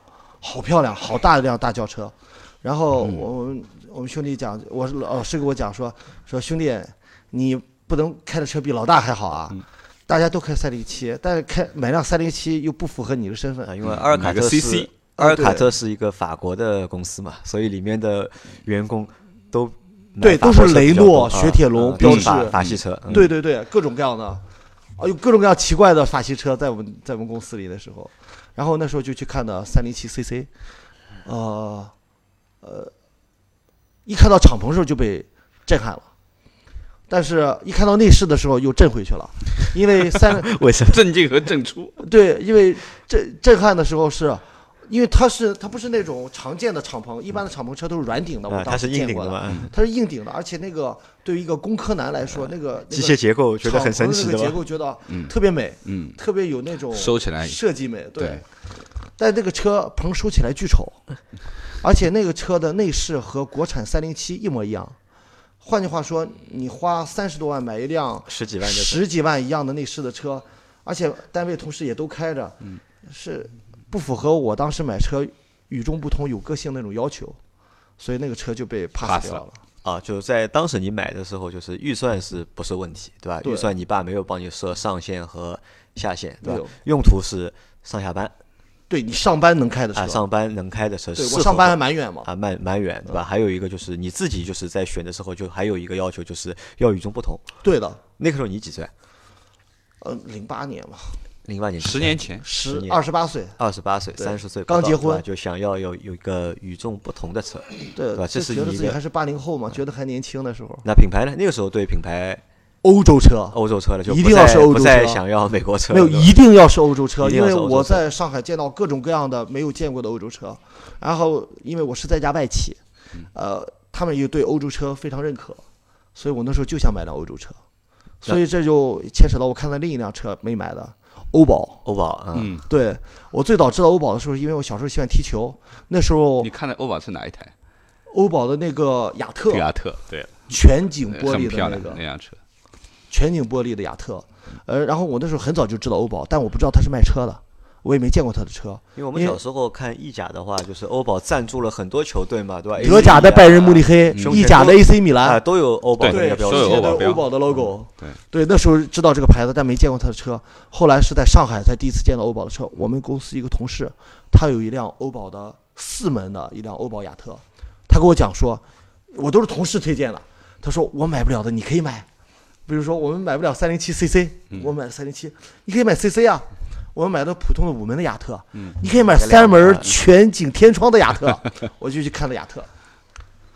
好漂亮，好大一辆大轿车。然后嗯我我们我们兄弟讲，我是老师给我讲说说兄弟，你不能开的车比老大还好嗯啊，大家都开三零七，但是开买辆三零七又不符合你的身份啊，，因为阿尔卡买个特 CC 是阿尔卡啊对特是一个法国的公司嘛，所以里面的员工都买对法都国是车比雷较多诺啊雪铁龙嗯标都是法致法系车，嗯对对对，各种各样的，啊，有各种各样奇怪的法系车在我们在我们公司里的时候，然后那时候就去看的三零七 CC，呃呃，一看到敞篷的时候就被震撼了。但是，一看到内饰的时候又震回去了，因为三 为什么？正进和正出，对，因为震震撼的时候是，因为它是它不是那种常见的敞篷，一般的敞篷车都是软顶的，我啊，它当时是硬见顶过的嘛，它是硬顶的，而且那个对于一个工科男来说，那个那机个械结构觉得很神奇敞篷的的那个结吧？构觉得嗯特别美，嗯，特别有那种收起哎来设计美。对，但这个车棚收起来 巨丑，而且那个车的内饰和国产三零七一模一样。换句话说，你花三十多万买一辆十几万就十几万一样的内饰的车，而且单位同事也都开着，嗯是不符合我当时买车与众不同、有个性那种要求，所以那个车就被 Pass pass 掉了了。啊，就在当时你买的时候，就是预算是不是问题，对吧？对预算你爸没有帮你设上限和下限，对没吧有？用途是上下班对你上班能开的车，啊，上班能开的车，对适我合上班还嗯蛮远嘛，啊，蛮蛮远，对吧？还有一个就是你自己就是在选的时候，就还有一个要求就是要与众不同。对的，那个时候你几岁？呃，零八年嘛，零八年，十年前，十十年二十八岁，二十八岁，对三十岁不刚到结对吧婚就想要有有一个与众不同的车。对对吧这就是嗯觉得一自己个还是八零后嘛，觉得还年轻的时候，那品牌呢？那个时候对品牌欧洲车欧洲车了，就一不定要再是欧不洲再车想要美国车没有了对吧一定要是欧洲车，一定因要是为欧洲我车在上海见到各种各样的没有见过的欧洲车，然后因为我是在家外企，呃，他们又对欧洲车非常认可，所以我那时候就想买辆欧洲车，所以这就牵扯到我看到另一辆车没买的欧宝。欧宝啊，嗯，对我最早知道欧宝的时候，因为我小时候喜欢踢球，那时候你看的欧宝是哪一台？欧宝的那个雅特比亚特，对，全景嗯玻很璃漂的亮那个那，辆车，全景玻璃的雅特，呃，然后我那时候很早就知道欧宝，但我不知道他是卖车的，我也没见过他的车。因为我们因小为时候看意甲的话，就是欧宝赞助了很多球队嘛，对吧？德甲的 AC 啊拜仁慕尼黑，嗯意甲的 AC 米啊，兰，都有欧宝的那对个，标都志有欧这些宝都标是欧宝的 logo。对，对，那时候知道这个牌子，但没见过他的车。后来是在上海才第一次见到欧宝的车。我们公司一个同事，他有一辆欧宝的四门的一辆欧宝雅特，他跟我讲说，我都是同事推荐的。他说我买不了的，你可以买。比如说我们买不了三零七 CC，我买了三零七，你可以买 CC 啊。我们买的普通的五门的雅特，你可以嗯买三门全景天窗的雅 特，我就去看了雅特。